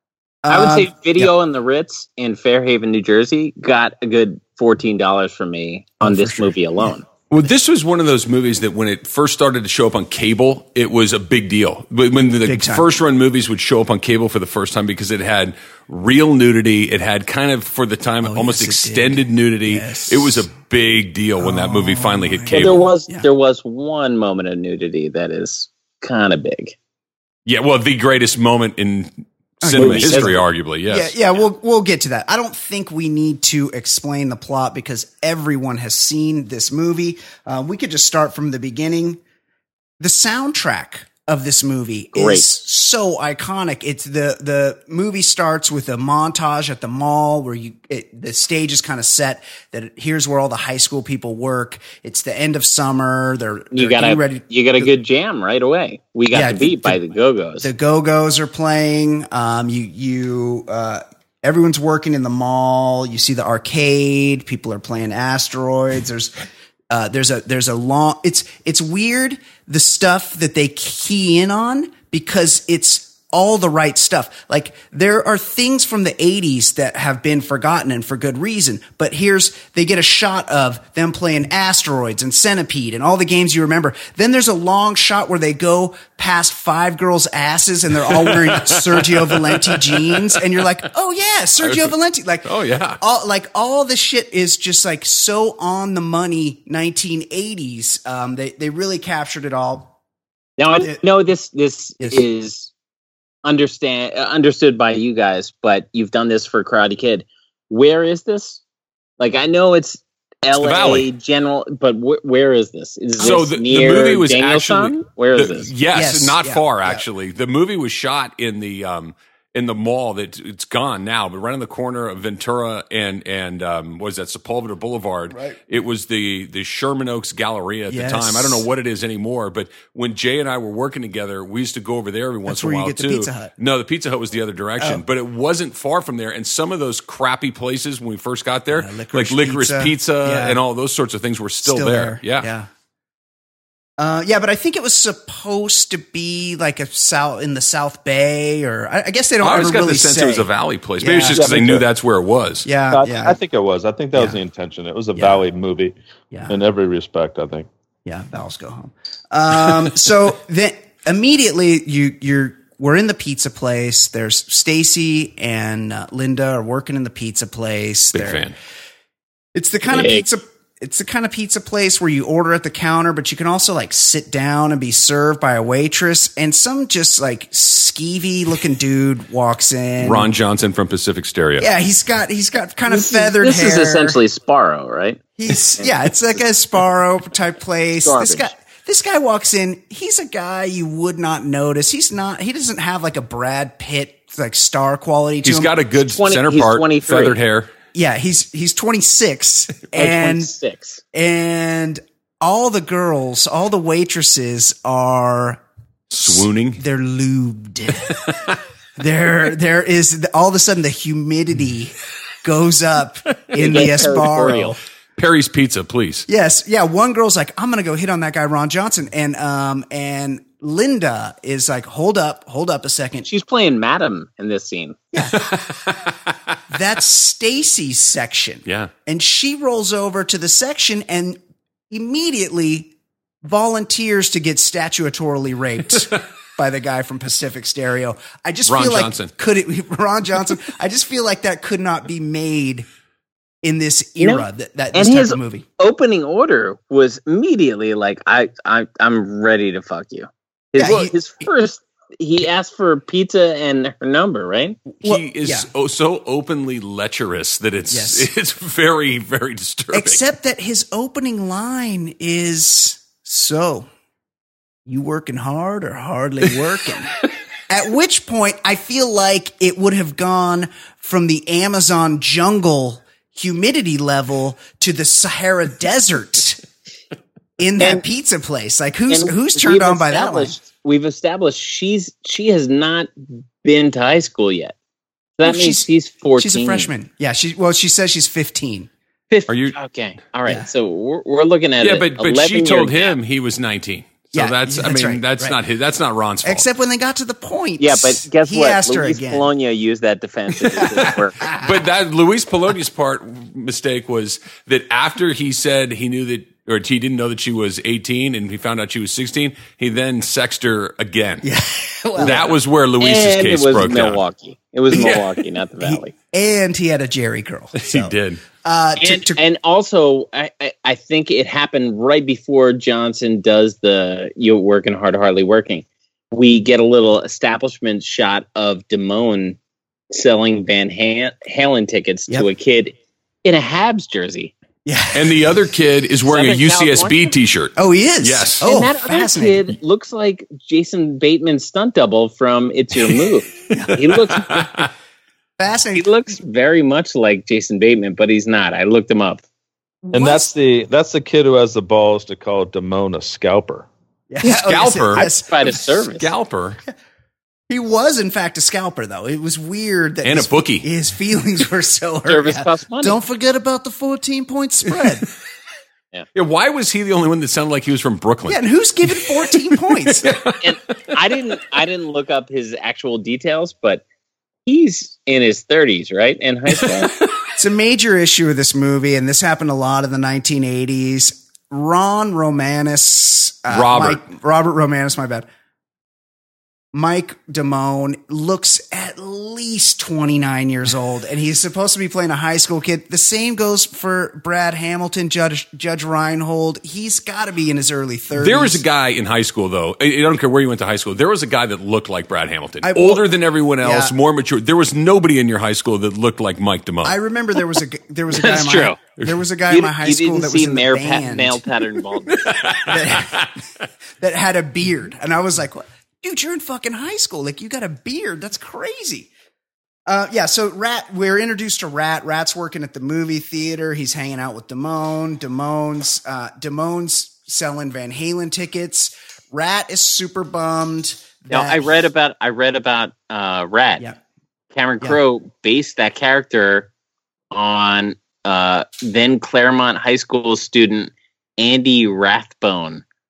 I would Uh, say video in the Ritz in Fairhaven, New Jersey, got a good fourteen dollars from me Oh, on this movie alone. Well, this was one of those movies that when it first started to show up on cable, it was a big deal. But When the Big time. first run movies would show up on cable for the first time because it had real nudity, it had kind of for the time almost Oh, yes, it did. extended nudity. Yes. Oh, It was a big deal when that movie finally hit But there cable. was Yeah. there was one moment of nudity that is kind of big. yeah, well, the greatest moment in cinema movies. history, arguably. Yes. Oh, Yeah, yeah, we'll we'll get to that. I don't think we need to explain the plot because everyone has seen this movie. Uh, we could just start from the beginning. The soundtrack of this movie Great. is so iconic. It's the the movie starts with a montage at the mall where you it, the stage is kind of set that here's where all the high school people work. It's the end of summer. They're, they're You got getting a ready. you got a good jam right away. We got Yeah, the beat the- by the Go Go's. The Go Go's are playing. Um, you you uh, everyone's working in the mall. You see the arcade. People are playing asteroids. There's uh, there's a there's a long. It's it's weird the stuff that they key in on because it's all the right stuff. Like there are things from the 80s that have been forgotten and for good reason. But here's they get a shot of them playing asteroids and centipede and all the games you remember. Then there's a long shot where they go past five girls' asses and they're all wearing Sergio Valenti jeans and you're like, "Oh yeah, Sergio Valenti." Like, Oh, yeah. all like all the shit is just like so on the money 1980s. Um they they really captured it all. Now I Yeah. know this this Yes. is understand uh, understood by you guys, but you've done this for Karate Kid. Where is this? Like I know it's the L.A. Valley. General, but wh- where is this? Is this So the- the near movie was Danielstown? actually- where is The- this? yes, Yes, not yeah, far yeah. actually. The movie was shot in the um in the mall that it's gone now, but right on the corner of Ventura and and um what is that Sepulveda Boulevard. Right. It was the the Sherman Oaks Galleria at Yes. the time. I don't know what it is anymore, but when Jay and I were working together, we used to go over there every once in where a you while get the too. Pizza Hut. Oh. No, the Pizza Hut was the other direction, but it wasn't far from there. And some of those crappy places when we first got there, Yeah, like Licorice Licorice Pizza, Pizza. Yeah. and all those sorts of things, were still, there. Yeah. Yeah. Uh, yeah, but I think it was supposed to be like a south in the South Bay, or I, I guess they don't Oh, I ever always got really the sense say. it was a valley place. Maybe it's Yeah. just because they knew that's where it was. yeah, I, yeah, I think it was. I think that was Yeah. the intention. It was a Yeah. Valley movie yeah. in every respect. I think. yeah, vowels go home. Um, so then immediately you you're we're in the pizza place. There's Stacy and uh, Linda are working in the pizza place. Big They're- fan. It's the kind of Big. pizza. It's the kind of pizza place where you order at the counter, but you can also like sit down and be served by a waitress. And some just like skeevy looking dude walks in. Ron Johnson from Pacific Stereo. Yeah, he's got he's got kind This of feathered Is, this hair. is essentially Sparrow, right? He's yeah, it's like a Sparrow type place. This Garbage. guy this guy walks in. He's a guy you would not notice. He's not. He doesn't have like a Brad Pitt like star quality to He's him. got a good 20 center he's part, 23. feathered hair. yeah, he's he's 26 Oh, and six. and all the girls, all the waitresses are Swooning. they're lubed. there there is all of a sudden the humidity goes up in the Sparrow. Perry's Pizza, please. Yes, yeah. One girl's like, I'm gonna go hit on that guy Ron Johnson, and um, and Linda is like, hold up, hold up a second. She's playing Madam in this scene. That's Stacy's section, Yeah. and she rolls over to the section and immediately volunteers to get statutorily raped. by the guy from Pacific Stereo. I just Ron feel like Johnson. could it Ron Johnson? I just feel like that could not be made in this You know, era that, that and this type his- of movie. Opening order was immediately like, I, I, I'm ready to fuck you. His, Yeah, he- his first, he asked for pizza and her number, right? He Well, is yeah. oh, so openly lecherous that it's Yes. it's very very disturbing. Except that his opening line is so you working hard or hardly working. At which point I feel like it would have gone from the Amazon jungle humidity level to the Sahara desert in that And- pizza place. Like who's And who's we've turned on by that one? established- We've established she's she has not been to high school yet. So Well, that means she's- she's fourteen. She's a freshman. Yeah, she well she says she's 15. Fif- Are you- okay? All right. Yeah. So we're, we're looking at yeah, a but but she 11-year told gap. him he was 19. So Yeah, that's, I that's mean right, that's right. not his that's not Ron's fault. Except when they got to the point. Yeah, but guess he what? asked her Luis again. Bologna used that defense. It didn't work. but that Luis Peloni's part mistake was that after he said he knew that or he didn't know that she was 18 and he found out she was 16, he then sexed her again. Yeah. Well- that was where Luis's and it case was broke down. Milwaukee. It was Yeah. Milwaukee, not the Valley. and he had a Jerry girl. He did. Uh, to- and, to- and also, I, I, I think it happened right before Johnson does the "You're working hard, hardly working." We get a little establishment shot of Damone selling Van Ha- Halen tickets Yep. to a kid in a Habs jersey. yeah. And the other kid is wearing a Southern California? UCSB t-shirt. Oh, he is. Yes. Oh, and that other fascinating. kid looks like Jason Bateman's stunt double from "It's Your Move." he looks he fascinating. looks very much like Jason Bateman, but he's not. I looked him up. And What? that's the that's the kid who has the balls to call Damone a scalper. Yeah. Oh, yes, scalper. Yes, Tried a service. Scalper he was in fact a scalper, though. It was weird that and a his, bookie. his feelings were so hurt. Service Yeah. costs money. Don't forget about the fourteen point spread. Yeah, why was he the only one that sounded like he was from Brooklyn? yeah, and who's giving fourteen points? and I didn't I didn't look up his actual details, but he's in his 30s, right? In high school. It's a major issue of this movie, and this happened a lot in the nineteen eighties. Ron Romanis, uh, Robert. Mike, Robert Romanis, my bad. Mike Damone looks at least 29 years old and he's supposed to be playing a high school kid. The same goes for Brad Hamilton, Judge, Judge Reinhold. He's got to be in his early 30s. There was a guy in high school, though. I I don't care where you went to high school. There was a guy that looked like Brad Hamilton, I- older than everyone else, Yeah. more mature. There was nobody in your high school that looked like Mike DeMone. I remember there was a g- there was a guy That's in my, true. there was a guy in my high school that was in the Pat- band male pattern baldness. that had a beard. And I was like, what? dude, you're in fucking high school. Like, you got a beard. That's crazy. Uh, yeah, so Rat, we're introduced to Rat. Rat's working at the movie theater. He's hanging out with Damone. Damone's, uh, Damone's selling Van Halen tickets. Rat is super bummed. now that- I read about I read about uh Rat. Yeah. Cameron Yeah. Crowe based that character on uh then Claremont High School student Andy Rathbone.